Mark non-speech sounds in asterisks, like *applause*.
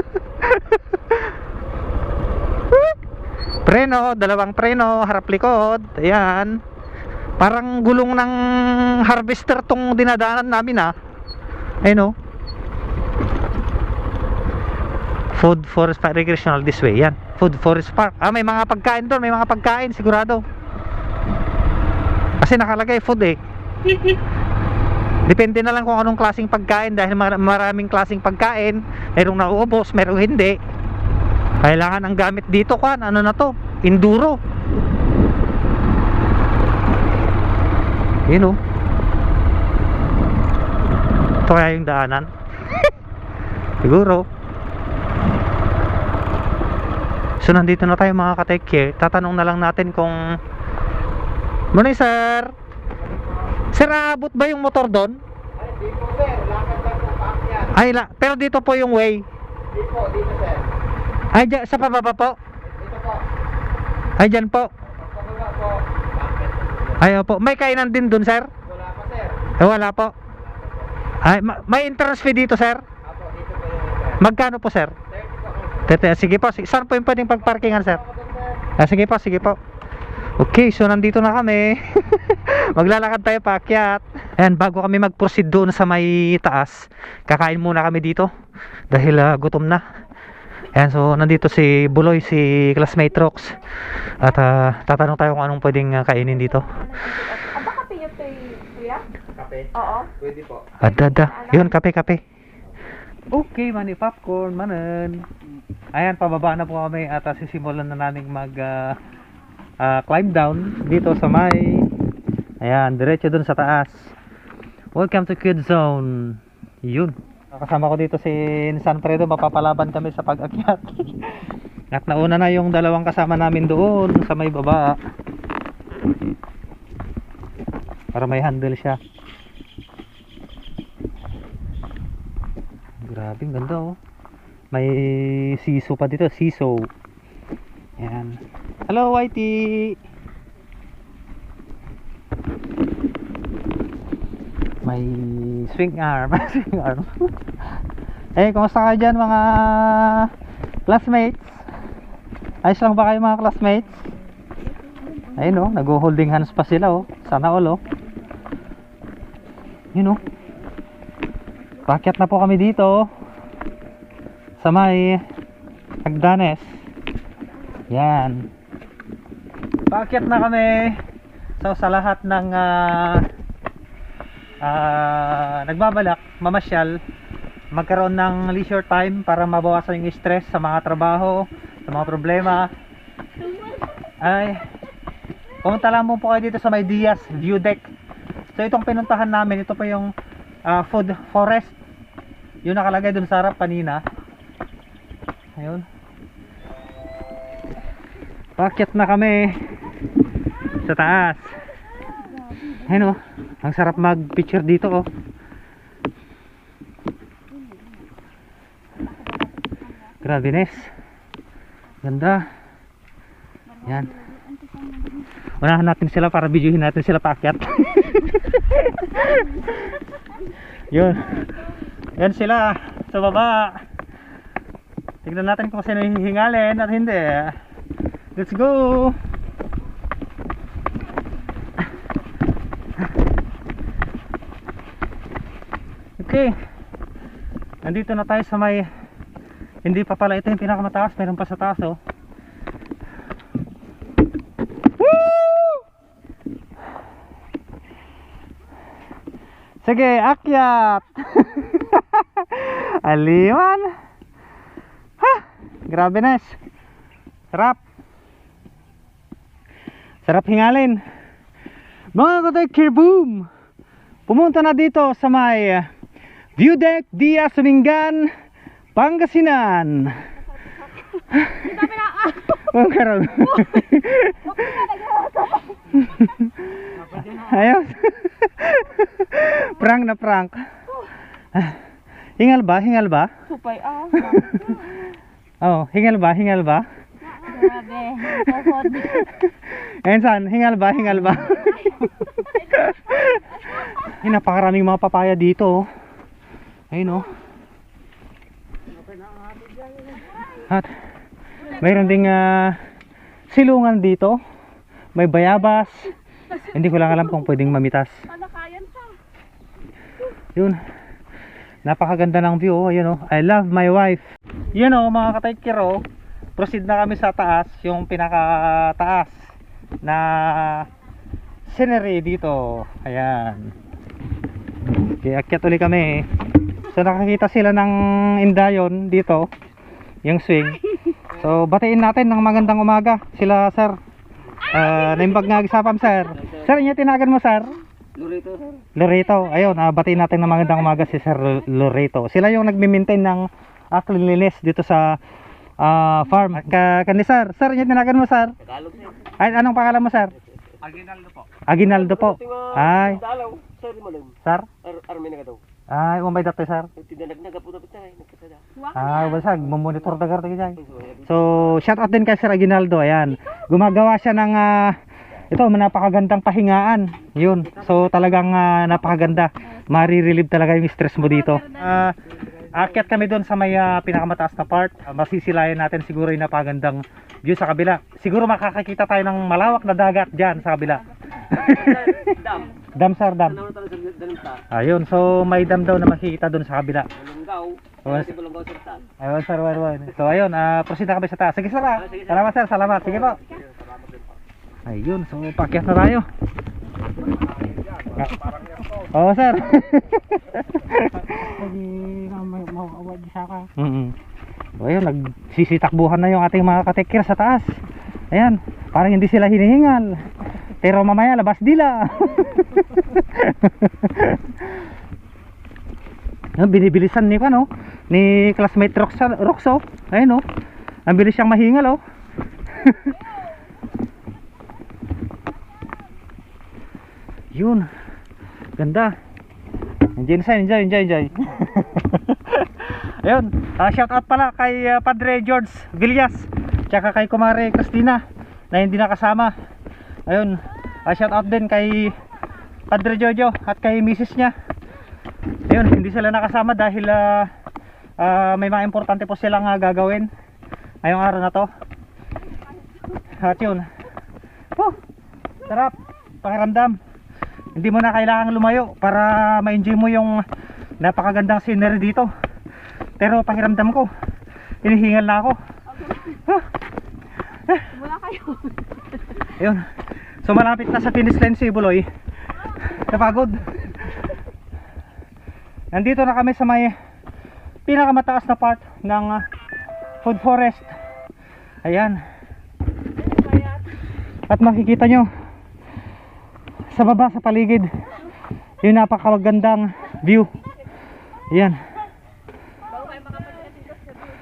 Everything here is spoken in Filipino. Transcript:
preno, dalawang preno, harap likod. Ayan. Parang gulong ng harvester tong dinadaanan namin ah. Ayun oh. Food Forest Park Recreational this way. Yan. Food Forest Park. Ah, may mga pagkain doon. May mga pagkain sigurado. Kasi nakalagay food eh. *laughs* Depende na lang kung anong klaseng pagkain dahil mar- maraming klaseng pagkain. Merong nauubos, merong hindi. Kailangan ang gamit dito kwan. Ano na to? Enduro. Yun oh. Ito kaya yung daanan. *laughs* Siguro. So nandito na tayo mga ka-take care. Tatanong na lang natin kung Morning sir. Sir, aabot ba yung motor doon? Di po sir, lakad lang po paakyat. Ay, la, pero dito po yung way. Di po, dito sir. Ay, dyan, sa pababa po. Dito po. Ay, dyan po. Pagpababa po. Ay, opo. May kainan din doon, sir? Wala pa sir. Eh, wala po. Ay, ma- may entrance fee dito, sir? Apo, dito po yung sir. Magkano po, sir? 30 po ako. Tete, sige po. Sige, saan po yung pwedeng pagparkingan, sir? Ah, sige po, sige po. Okay, so nandito na kami. *laughs* Maglalakad tayo paakyat. Ayan, bago kami mag-proceed doon sa may taas, kakain muna kami dito dahil ah, gutom na. Ayan, so nandito si Buloy, si classmate Rox. At ah, tatanong tayo kung anong pwedeng ah, kainin dito. Aba kape yun Kuya? Kape? Oo. Pwede po. Adada. Yun, kape, kape. Okay, mani popcorn, manan. Ayan, pababa na po kami at ah, sisimulan na namin mag ah, ah, climb down dito sa may Ayan, diretso dun sa taas. Welcome to Kid Zone. Yun. Kasama ko dito si San Fredo, mapapalaban kami sa pag-akyat. *laughs* At nauna na yung dalawang kasama namin doon sa may baba. Para may handle siya. Grabe, ganda oh. May siso pa dito, siso. Yan. Hello, Whitey! May swing arm. *laughs* swing arm. *laughs* eh, kumusta kayo dyan mga classmates? Ayos lang ba kayo mga classmates? Ayun oh, nag-holding hands pa sila oh. Sana all oh. Yun oh. Pakyat na po kami dito sa may Agdanes. Yan. Pakyat na kami. So sa lahat ng ah ah, nagbabalak, mamasyal, magkaroon ng leisure time para mabawasan yung stress sa mga trabaho, sa mga problema. Ay, pumunta lang po kayo dito sa may Diaz View Deck. So itong pinuntahan namin, ito pa yung ah, food forest. Yung nakalagay dun sa harap kanina. Ayun. Pakyat na kami sa taas. Ayun oh, ang sarap mag-picture dito oh. Grabe Nes. Ganda. Yan. Unahan natin sila para videohin natin sila pakyat. *laughs* Yun. Yan sila sa baba. Tignan natin kung sino hihingalin at hindi. Let's go! Okay. Nandito na tayo sa may hindi pa pala ito yung pinakamataas, meron pa sa taas oh. Woo! Sige, akyat! Aliwan! Ha! Grabe Nes! Sarap! Sarap hingalin! Mga katoy kirboom! Pumunta na dito sa may uh, View Deck Dia Sumingan Pangasinan Huwag karoon Ayos Prank na prank Hingal ba? Hingal ba? Supay ah. *laughs* Oh, hingal ba? Hingal ba? Grabe. Sasod. Ayun saan? Hingal ba? Hingal ba? *laughs* Ay, napakaraming mga papaya dito. oh. Ayun oh. At mayroon ding ah, silungan dito. May bayabas. Hindi ko lang alam kung pwedeng mamitas. Yun. Napakaganda ng view. oh. Ayun oh. I love my wife. Yun oh, mga kataykiro. Proceed na kami sa taas. Yung pinaka taas na scenery dito. Ayan. Okay, akyat ulit kami. So nakakita sila ng indayon dito. Yung swing. So batiin natin ng magandang umaga. Sila sir. Uh, naimbag nga gisapam sir. Sir, inyo tinagan mo sir. Lurito, sir. Loreto, ayun, batiin natin ng magandang umaga si Sir Loreto. Sila yung nagmi-maintain ng uh, cleanliness dito sa ah, farm. Ka kani sir, sir, yung tinagan mo sir. Tagalog, sir. Ay, anong pangalan mo sir? Aginaldo po. Aginaldo po. Ay, sir, malam. sir. Ar army na daw. Ay, umay dati sir. Tinanag na gapo dapat tayo, nagkasada. Ah, basag, monitor dagar tayo dyan. So, shout out din kay Sir Aguinaldo, ayan. Gumagawa siya ng ah, ito, napakagandang pahingaan. Yun. So, talagang ah, napakaganda. Marirelieve talaga yung stress mo dito. Ah, akyat kami doon sa may ah, pinakamataas na part. Ah, masisilayan natin siguro yung napakagandang view sa kabila. Siguro makakakita tayo ng malawak na dagat dyan sa kabila. Dam. sir, dam. Ayun, so may dam daw na makikita doon sa kabila. Ayun sir, ayun. So ayun, ah, proceed na kami sa taas. Sige sir, salamat sir, salamat. Sige po. Ayun, so pakyat na tayo. Oo sir. Mm So ayun, nagsisitakbuhan na yung ating mga katekir sa taas. Ayan, parang hindi sila hinihingal. Pero mamaya labas dila. *laughs* Ang binibilisan ni ano, ni classmate Roxo, Roxo. Ayun oh. Ang bilis siyang mahingal oh. *laughs* Yun. Ganda. Enjoy na enjoy, enjoy, enjoy. Ayun. Ah, shout out pala kay ah, Padre George Villas tsaka kay Kumare Christina na hindi nakasama. Ayun, ah, shout out din kay Padre Jojo at kay Mrs. niya. Ayun, hindi sila nakasama dahil ah, ah, may mga importante po silang ah, gagawin ngayong araw na to. At yun. Oh, sarap. Pakiramdam. Hindi mo na kailangan lumayo para ma-enjoy mo yung napakagandang scenery dito. Pero pakiramdam ko, hinihingal na ako. Huh. Wala kayo. *laughs* Ayun. So malapit na sa finish line si Buloy. Napagod. Nandito na kami sa may pinakamataas na part ng ah, food forest. Ayan. At makikita nyo sa baba sa paligid yung napakagandang view. Ayan.